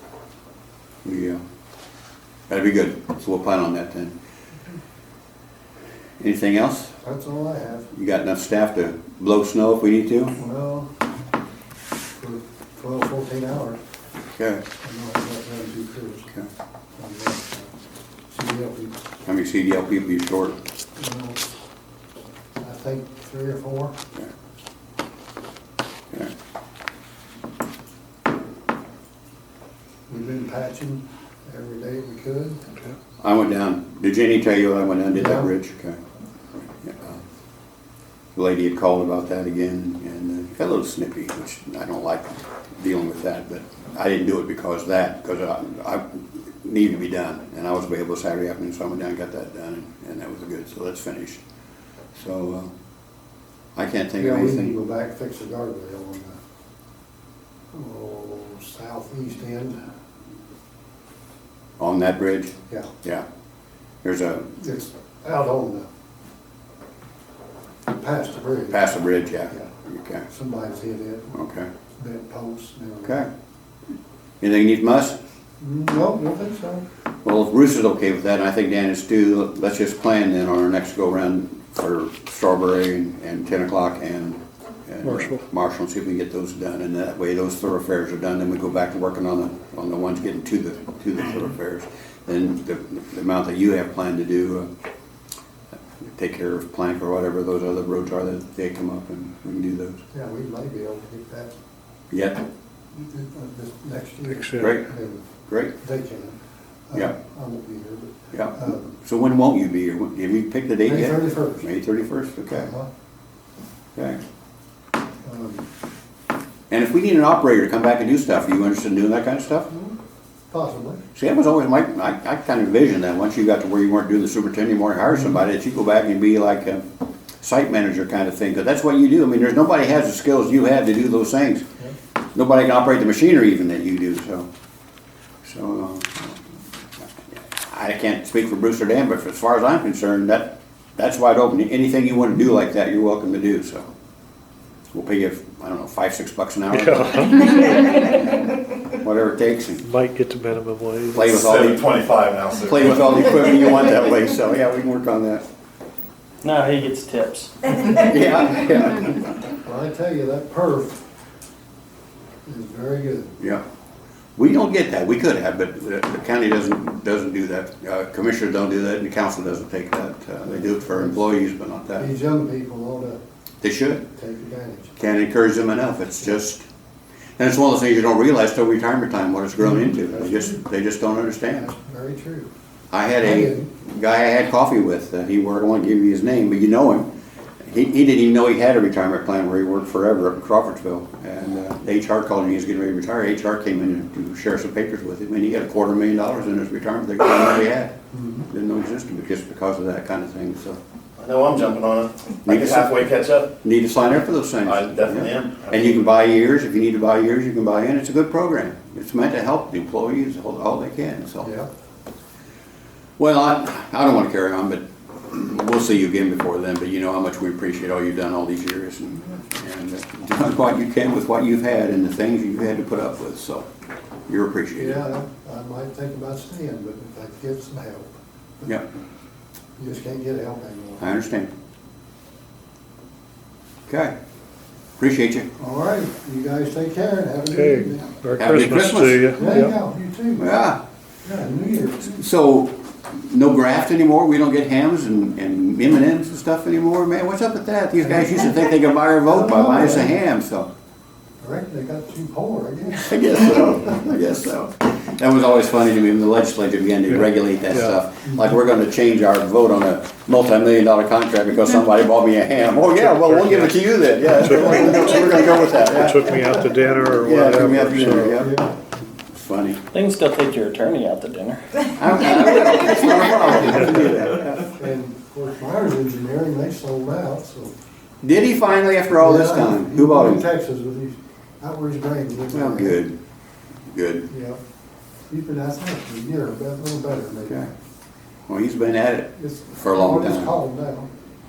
we, uh, that'd be good, so we'll plan on that then. Anything else? That's all I have. You got enough staff to blow snow if we need to? Well, for twelve, fourteen hours, Okay. I know I've got them two crews. okay. on the outside. See, help you, How many CDL people you short? you know, I think three or four. Okay. Okay. We've been patching every day we could. I went down, did Jenny tell you I went down and did that Yeah. bridge? Okay. Yeah, uh, The lady had called about that again and uh, got a little snippy, which I don't like dealing with that, but I didn't do it because of that, because I, I needed to be done. And I was available Saturday afternoon, so I went down and got that done and- and that was good, so that's finished. So, uh, I can't think Yeah, of we need to anything. go back, fix the guardrail on the, oh, southeast end. On that bridge, Yeah, yeah. There's a, it's out on the, past the bridge. past the bridge, yeah. Yeah. Okay, Somebody's hit it, okay, bent posts and everything. okay. Anything you need from us? No, don't think so. Well, if Bruce is okay with that, and I think Dan is too, let's just plan then on our next go-around for Strawberry and and ten o'clock and. and Marshall. Marshall, and see if we can get those done, and that way those thoroughfares are done, then we go back to working on the, on the ones getting to the, to the thoroughfares. Then the, the amount that you have planned to do, uh, take care of Plank or whatever those other roads are that they come up and we can do those. Yeah, we may be able to get that Yeah, uh, this next year. Next year. Great. Maybe great, They can. Uh, Yeah. I won't be here, but. um, yeah. So when won't you be here? Have you picked the date Uh, May yet? thirty-first. May thirty-first, okay, okay. And if we need an operator to come back and do stuff, are you interested in doing that kind of stuff? um, Possibly. See, that was always my, I, I kind of envisioned that, once you got to where you weren't doing the superintendent anymore, hire somebody, that you go back and be like a site manager kind of thing, because that's what you do. I mean, there's, nobody has the skills you have to do those things. Yeah. Nobody can operate the machinery even that you do, so. So, uh, I can't speak for Bruce or Dan, but as far as I'm concerned, that, that's wide open. Anything you want to do like that, you're welcome to do, so. We'll pay you, I don't know, five, six bucks an hour, Yeah. whatever it takes, and Might get to minimum wage. play with all the Seven twenty-five now, so. play with all the equipment you want that way, so yeah, we can work on that. No, he gets tips. Yeah, yeah. Well, I tell you, that perf is very good. Yeah. We don't get that, we could have, but the the county doesn't, doesn't do that, uh, commissioners don't do that, and the council doesn't take that, uh, they do it for employees, but not that. These young people ought to They should, take advantage. can't encourage them enough, it's just, and it's one of those things you don't realize till retirement time what it's grown into, they just, they just don't understand. That's very true. I had a guy I had coffee with, uh, he worked, I won't give you his name, but you know him. He, he didn't even know he had a retirement plan where he worked forever up in Crawfordsville. And uh, the HR called him, he was getting ready to retire. HR came in to share some papers with him and he got a quarter million dollars in his retirement that he didn't know he had. Didn't know existed, but just because of that kind of thing, so. I know I'm jumping on it. I Need to can sign- halfway catch up. Need to sign up for those things. I definitely am. Yeah. And you can buy years, if you need to buy years, you can buy in. It's a good program. It's meant to help the employees all, all they can, so. Yeah. Well, I, I don't want to carry on, but we'll see you again before then, but you know how much we appreciate all you've done all these years and, and uh, done what you can with what you've had and the things you've had to put up with, so you're appreciated. Yeah, I I might think about staying, but if I could get some help. Yeah, You just can't get help anymore. I understand. Okay, appreciate you. All right, you guys take care and have a Okay, good evening. Merry Happy Christmas Christmas. to you. Yeah, Yep. yeah, you too. Yeah, Yeah, New Year's. Ah, so no graft anymore? We don't get hams and, and M and M's and stuff anymore? Man, what's up with that? These guys used to think they could buy our vote by buying us a ham, so. I reckon they got too poor, I guess. I guess so. I guess so. That was always funny to me when the legislature began to regulate that Yeah. stuff. Like, we're gonna change our vote on a multi-million dollar contract because somebody bought me a ham. Oh, yeah, well, we'll give it to you then, yeah. so We're gonna go- we're gonna go with that, They yeah. Took me out to dinner or Yeah, took me out whatever, to dinner, so. yeah. Yeah. It's funny. They can still take your attorney out to dinner. I- I- It's not a problem. You can do that. And of course, Myers Engineering, they sold out, so. Did he finally, after all this Yeah, time? he Who bought went to him? Texas with his, out where his brain was. Well, good, good. Yeah. He's been out there for a year, but a little better Okay. maybe. Well, he's been at it. It's- For a long It's time. calmed down.